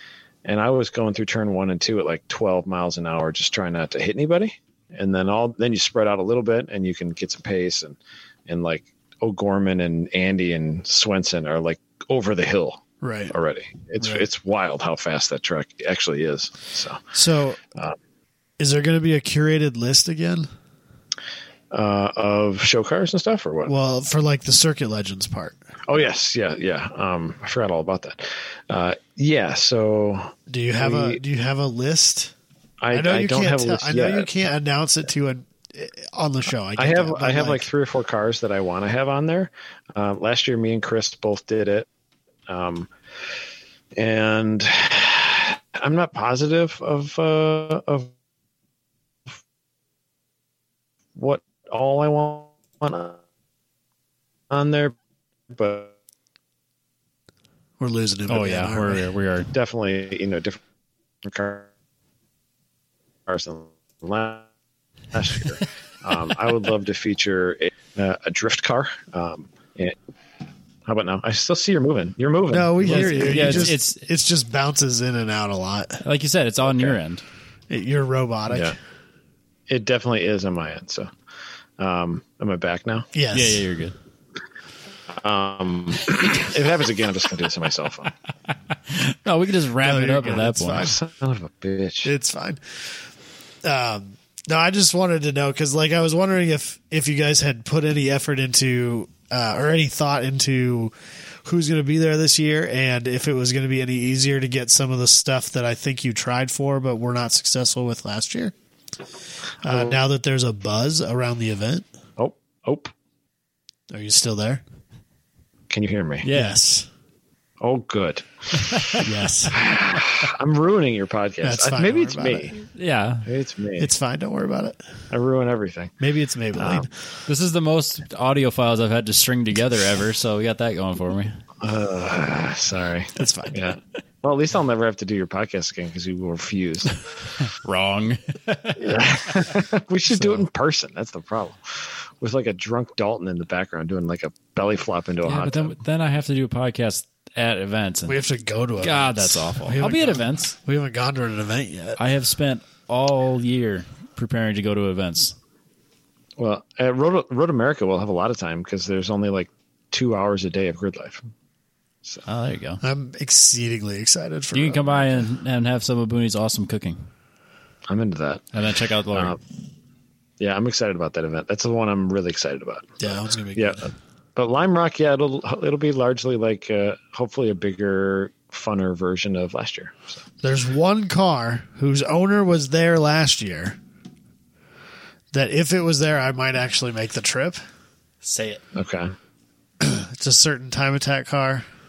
and I was going through turn one and two at like twelve miles an hour, just trying not to hit anybody. And then all then you spread out a little bit, and you can get some pace. And and like O'Gorman and Andy and Swenson are like over the hill right. already. It's Right. it's wild how fast that track actually is. So So is there going to be a curated list again? uh, of show cars and stuff or what? Well, for like the circuit legends part. Oh yes, yeah, yeah. Um, I forgot all about that. Uh, yeah, so Do you have a We- do you have a list? I, I know I you don't can't. have a tell, list I know yet. you can't announce it to an on the show. I, I get have that, but, I have like, three or four cars that I want to have on there. Uh, last year, me and Chris both did it, um, and I'm not positive of uh, of what all I want on there, but we're losing him. oh again, yeah, aren't we? we're we are. definitely you know different car- cars than last year. um, I would love to feature a, uh, a drift car. Um, and- how about now? I still see you're moving. You're moving. No, we Yeah, hear you. it's- You yeah, it's- just, it's, it's- just bounces in and out a lot. Like you said, it's on your end. You're robotic. Yeah. It definitely is on my end. So, um, am I back now? Yes. Yeah, yeah, you're good. Um, if it happens again, I'm just gonna do this on my cell phone. No, we can just wrap No, it you're up good. at that It's point. fine. Son of a bitch. It's fine. Um, no, I just wanted to know because, like, I was wondering if if you guys had put any effort into uh, or any thought into who's going to be there this year, and if it was going to be any easier to get some of the stuff that I think you tried for but were not successful with last year. Oh. Uh, now that there's a buzz around the event, oh, oh. are you still there? Can you hear me? Yeah. Yes. Oh, good. Yes. I'm ruining your That's podcast. fine. Maybe Don't it's, worry me. about Maybe Yeah, it's me. It's fine. Don't worry about it. I ruin everything. Maybe it's Maybelline. this is the most audio files I've had to string together ever. So we got that going for me. Uh, sorry. That's fine. Yeah. Well, at least I'll never have to do your podcast again because you will refuse. Wrong. we should do it in person. That's the problem. With like a drunk Dalton in the background doing like a belly flop into a Yeah, hot but tub. then, then I have to do a podcast at events, We and have to go to it. God, that's awful. We haven't I'll be at gone- events. We haven't gone to an event yet. I have spent all year preparing to go to events. Well, at Road, Road America, we'll have a lot of time because there's only like two hours a day of grid life. Oh, there you go. I'm exceedingly excited for You can it. come by and, and have some of Booney's awesome cooking. I'm into that. And then check out Lori. Uh, yeah, I'm excited about that event. That's the one I'm really excited about. Yeah, that one's gonna be Yeah, good. but Lime Rock, yeah, it'll it'll be largely like uh, hopefully a bigger, funner version of last year. So, There's one car whose owner was there last year. That if it was there, I might actually make the trip. Say it. okay. It's a certain time attack car.